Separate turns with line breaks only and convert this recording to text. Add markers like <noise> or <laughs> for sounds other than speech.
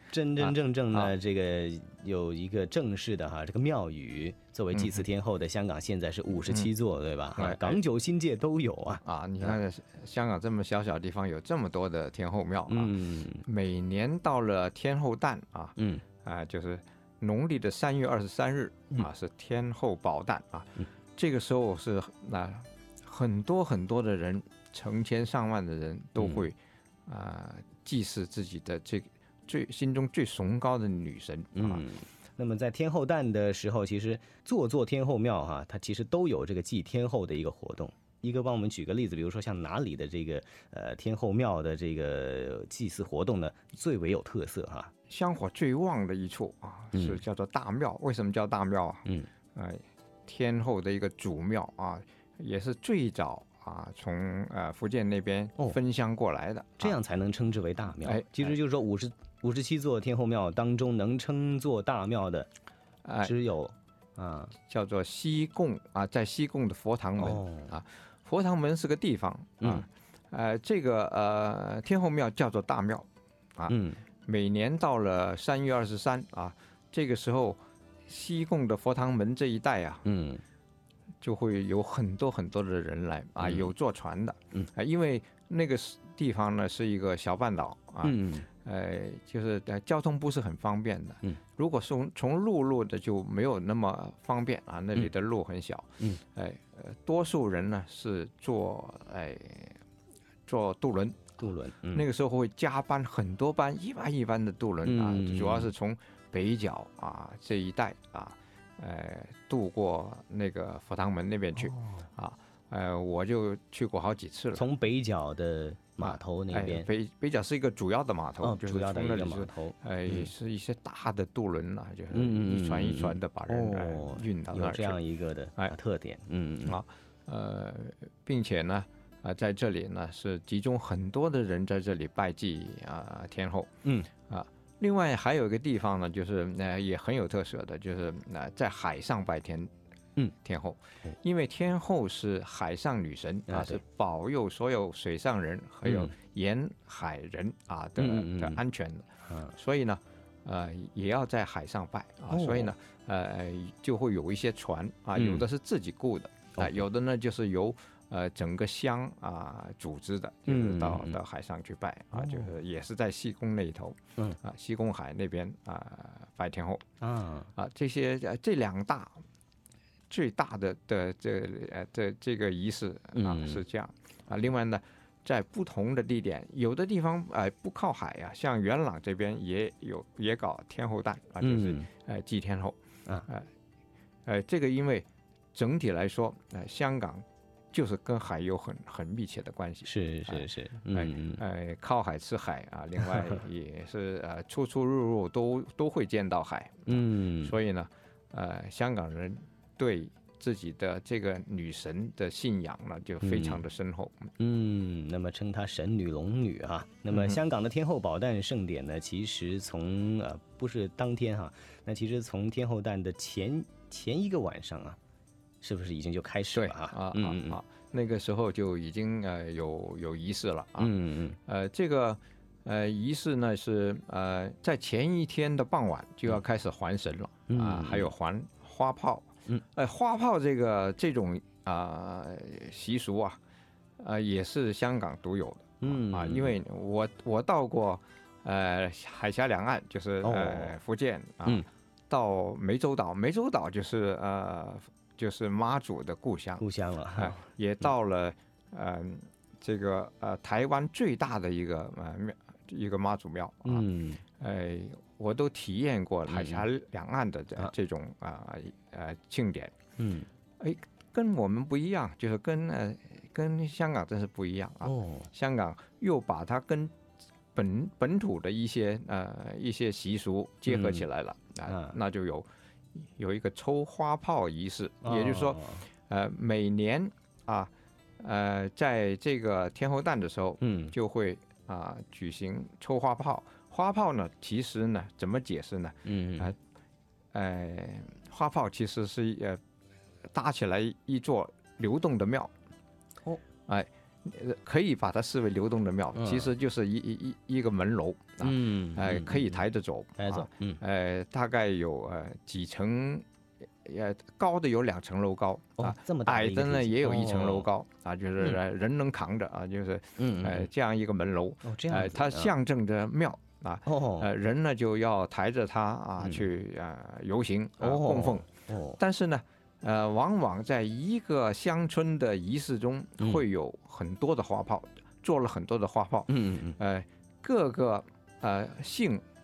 真真正正
啊
的这个有一个正式的哈，这个庙宇作为祭祀天后的香港现在是五十七座，对吧？
嗯哎
啊
哎
港九新界都有啊。
啊，你看香港这么小小地方有这么多的天后庙啊，
嗯
每年到了天后诞啊，
嗯
啊，就是农历的三月二十三日啊，是天后宝诞啊。
嗯
这个时候是那、很多很多的人，成千上万的人都
嗯
会啊、祭祀自己的这个最心中最崇高的女神啊。
嗯。那么在天后诞的时候，其实座座天后庙哈、它其实都有这个祭天后的一个活动。一哥帮我们举个例子，比如说像哪里的这个呃天后庙的这个祭祀活动呢，最为有特色哈、
香火最旺的一处啊，
嗯
是叫做大庙。为什么叫大庙啊？
嗯，
呃，天后的一个主庙啊，也是最早啊从呃福建那边
哦
分香过来的。
这
啊
样才能称之为大庙。
哎
其实
哎
就是说五十五十七座天后庙当中能称作大庙的
哎，
只有啊
叫做西贡啊，在西贡的佛堂门，
哦嗯
佛堂门是个地方啊，呃，这个呃天后庙叫做大庙，啊
嗯
每年到了三月二十三啊，这个时候西贡的佛堂门这一带啊，
嗯
就会有很多很多的人来啊，
嗯
有坐船的，
嗯
啊，因为那个是地方呢是一个小半岛啊，
嗯
呃，就是呃交通不是很方便的。
嗯，
如果从从陆路的就没有那么方便啊，那里的路很小。
嗯，
哎、呃，多数人呢是坐哎、坐渡轮，
渡轮嗯
那个时候会加班很多班，一班一班的渡轮啊，
嗯
主要是从北角啊这一带啊，呃，渡过那个佛堂门那边去、啊。呃，我就去过好几次了。
哦从北角的码头那
哎
边、
北北角是一个主要的码头，
哦，
就是
主要的
从
一
那
个
里
码
是
头。
哎，
嗯
是一些大的渡轮啊，就是
嗯嗯嗯
一船一船的把人、
哦
呃运到那
有
儿
这
去。
样一个的
哎
啊特点，嗯嗯
啊呃，并且呢，啊、在这里呢是集中很多的人在这里拜祭啊、天后。
嗯
啊，另外还有一个地方呢，就是呃也很有特色的，就是呃在海上拜天。
嗯，
天后
哦，
因为天后是海上女神
啊
啊，
对
是保佑所有水上人还有
嗯
沿海人啊的
嗯嗯嗯
的
嗯
安全的。
啊
所以呢，呃，也要在海上拜啊，
哦
所以呢，呃，就会有一些船啊，
嗯哦
有的是自己雇的、啊，
OK
有的呢就是由呃整个乡啊组织的，就
嗯
是到、
嗯嗯
到海上去拜啊，
哦
就是也是在西宫那一头，
嗯
啊，西宫海那边啊拜天后
啊，
啊，这些呃这两大。最大的的这呃这这个仪式啊
嗯
是这样啊，另外呢，在不同的地点，有的地方哎、呃不靠海呀、像元朗这边也有也搞天后诞啊，就是、
嗯
呃祭天后
啊
呃呃这个因为整体来说，呃香港就是跟海有很很密切的关系，
是
哎
是是，嗯嗯
呃靠海吃海啊，另
<laughs>
外也是呃出出入入都都会见到海，
嗯，
所以呢，呃香港人对自己的这个女神的信仰呢，就非常的深厚。
嗯，那么称她神女、龙女啊。那么香港的天后宝诞盛典呢，其实从呃不是当天哈、那其实从天后诞的前前一个晚上啊，是不是已经就开始
对
了啊？
啊
嗯嗯
啊啊，那个时候就已经呃有有仪式了啊。
嗯嗯
呃，这个呃仪式呢是呃在前一天的傍晚就要开始还神了啊、
嗯
还有还花炮。
嗯，
呃，花炮这个这种啊、习俗啊，呃也是香港独有的
嗯
啊，因为我我到过呃海峡两岸，就是呃
哦
福建啊，
嗯
到湄洲岛，湄洲岛就是呃就是妈祖的故乡。
故乡了
哎
哈。，
也到了，嗯，这个呃台湾最大的一个呃庙，一个妈祖庙啊，
嗯
哎，我都体验过海峡两岸的这
啊
这种啊呃庆典，
嗯
跟我们不一样，就是跟呃跟香港真是不一样啊，
哦
香港又把它跟本本土的一些呃一些习俗结合起来了、
啊
啊，那就有有一个抽花炮仪式，也就是说。
哦
呃，每年啊，呃，在这个天后诞的时候，
嗯
就会啊、举行抽花炮。花炮呢，其实呢，怎么解释呢？
嗯
啊呃，花炮其实是呃搭起来一座流动的庙。
哦，
哎、呃可以把它视为流动的庙，
嗯
其实就是一一一一个门楼啊，
嗯
哎、可以抬着走，
抬走
啊，
嗯
呃，大概有呃几层，呃，高的有两层楼高啊
哦，这么大
矮
一个
的呢
体积
也有一层楼
哦
高、啊，就是呃人能扛着啊，就是
嗯嗯
呃这样一个门楼，
哦这样
呃
子
它
啊
象征着庙啊，
哦
呃人呢就要抬着它啊、
嗯
去呃游行、呃
哦
供奉，
哦
但是呢。呃，往往在一个乡村的仪式中
嗯，
会有很多的花炮，做了很多的花炮。
嗯嗯
呃，各个呃姓